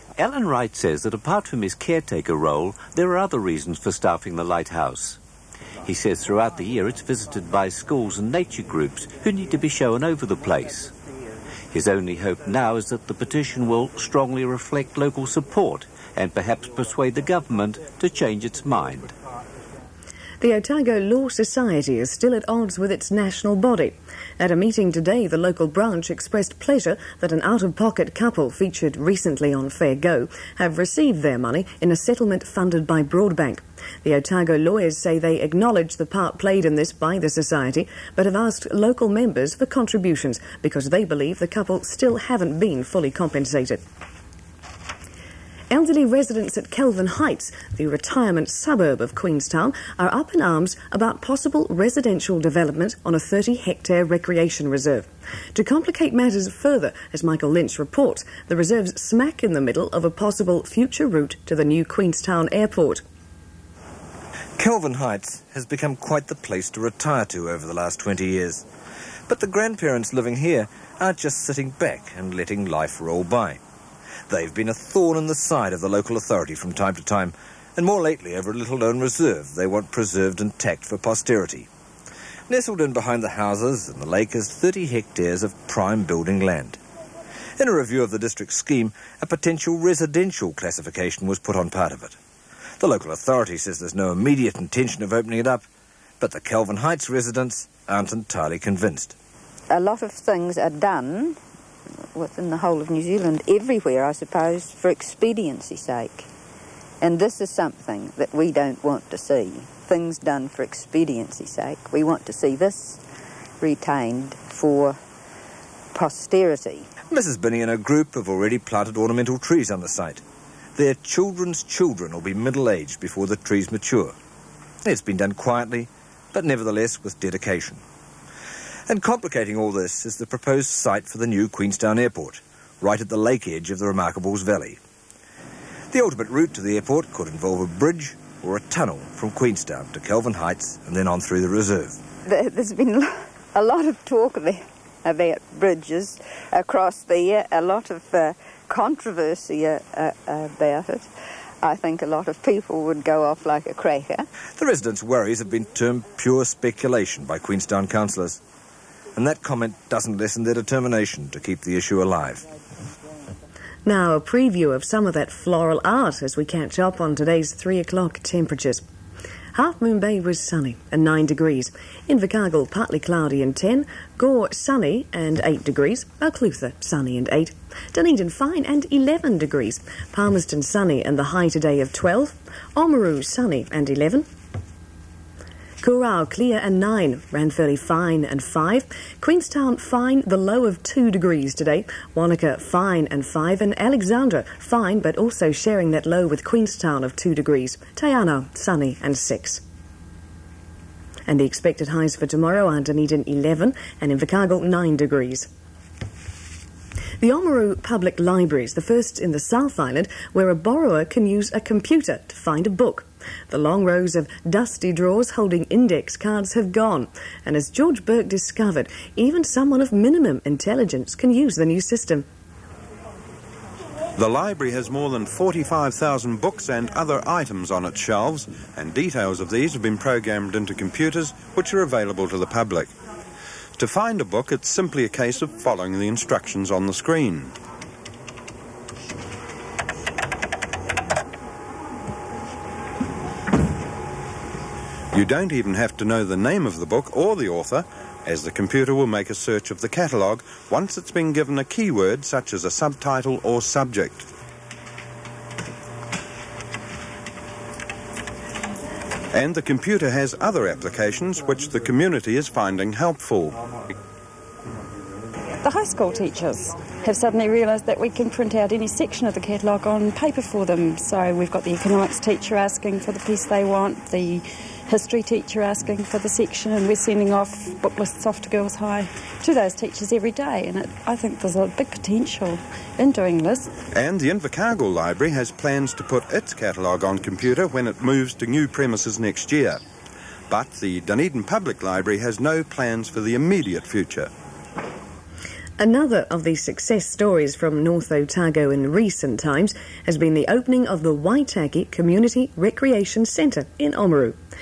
Alan Wright says that apart from his caretaker role, there are other reasons for staffing the lighthouse. He says throughout the year it's visited by schools and nature groups who need to be shown over the place. His only hope now is that the petition will strongly reflect local support and perhaps persuade the government to change its mind. The Otago Law Society is still at odds with its national body. At a meeting today, the local branch expressed pleasure that an out-of-pocket couple featured recently on Fair Go have received their money in a settlement funded by Broadbank. The Otago lawyers say they acknowledge the part played in this by the society, but have asked local members for contributions because they believe the couple still haven't been fully compensated. Elderly residents at Kelvin Heights, the retirement suburb of Queenstown, are up in arms about possible residential development on a 30 hectare recreation reserve. To complicate matters further, as Michael Lynch reports, the reserve's smack in the middle of a possible future route to the new Queenstown airport. Kelvin Heights has become quite the place to retire to over the last 20 years. But the grandparents living here aren't just sitting back and letting life roll by. They've been a thorn in the side of the local authority from time to time, and more lately over a little known reserve they want preserved intact for posterity. Nestled in behind the houses and the lake is 30 hectares of prime building land. In a review of the district scheme, a potential residential classification was put on part of it. The local authority says there's no immediate intention of opening it up, but the Kelvin Heights residents aren't entirely convinced. A lot of things are done within the whole of New Zealand, everywhere, I suppose, for expediency sake. And this is something that we don't want to see. Things done for expediency sake. We want to see this retained for posterity. Mrs. Binney and her group have already planted ornamental trees on the site. Their children's children will be middle-aged before the trees mature. It's been done quietly, but nevertheless with dedication. And complicating all this is the proposed site for the new Queenstown Airport, right at the lake edge of the Remarkables Valley. The ultimate route to the airport could involve a bridge or a tunnel from Queenstown to Kelvin Heights and then on through the reserve. There's been a lot of talk there about bridges across there, a lot of uh, controversy uh, uh, about it. I think a lot of people would go off like a cracker. The residents' worries have been termed pure speculation by Queenstown councillors and that comment doesn't lessen their determination to keep the issue alive. Now, a preview of some of that floral art as we catch up on today's 3 o'clock temperatures. Half Moon Bay was sunny and 9 degrees. Invercargill partly cloudy and 10. Gore sunny and 8 degrees. Balclutha sunny and 8. Dunedin fine and 11 degrees. Palmerston sunny and the high today of 12. Oamaru sunny and 11. Kurow clear and 9, Ranfurly fine and 5, Queenstown fine, the low of 2 degrees today, Wanaka fine and 5, and Alexandra fine but also sharing that low with Queenstown of 2 degrees, Te Anau sunny and 6. And the expected highs for tomorrow are Dunedin 11 and in Invercargill 9 degrees. The Oamaru Public Library is the first in the South Island where a borrower can use a computer to find a book. The long rows of dusty drawers holding index cards have gone, and as George Burke discovered, even someone of minimum intelligence can use the new system. The library has more than 45,000 books and other items on its shelves, and details of these have been programmed into computers which are available to the public. To find a book, it's simply a case of following the instructions on the screen. You don't even have to know the name of the book or the author, as the computer will make a search of the catalogue once it's been given a keyword such as a subtitle or subject. And the computer has other applications which the community is finding helpful. The high school teachers have suddenly realised that we can print out any section of the catalogue on paper for them. So we've got the economics teacher asking for the piece they want, the history teacher asking for the section, and we're sending off book lists off to Girls High to those teachers every day. And it, I think there's a big potential in doing this. And the Invercargill Library has plans to put its catalogue on computer when it moves to new premises next year. But the Dunedin Public Library has no plans for the immediate future. Another of the success stories from North Otago in recent times has been the opening of the Waitaki Community Recreation Centre in Oamaru.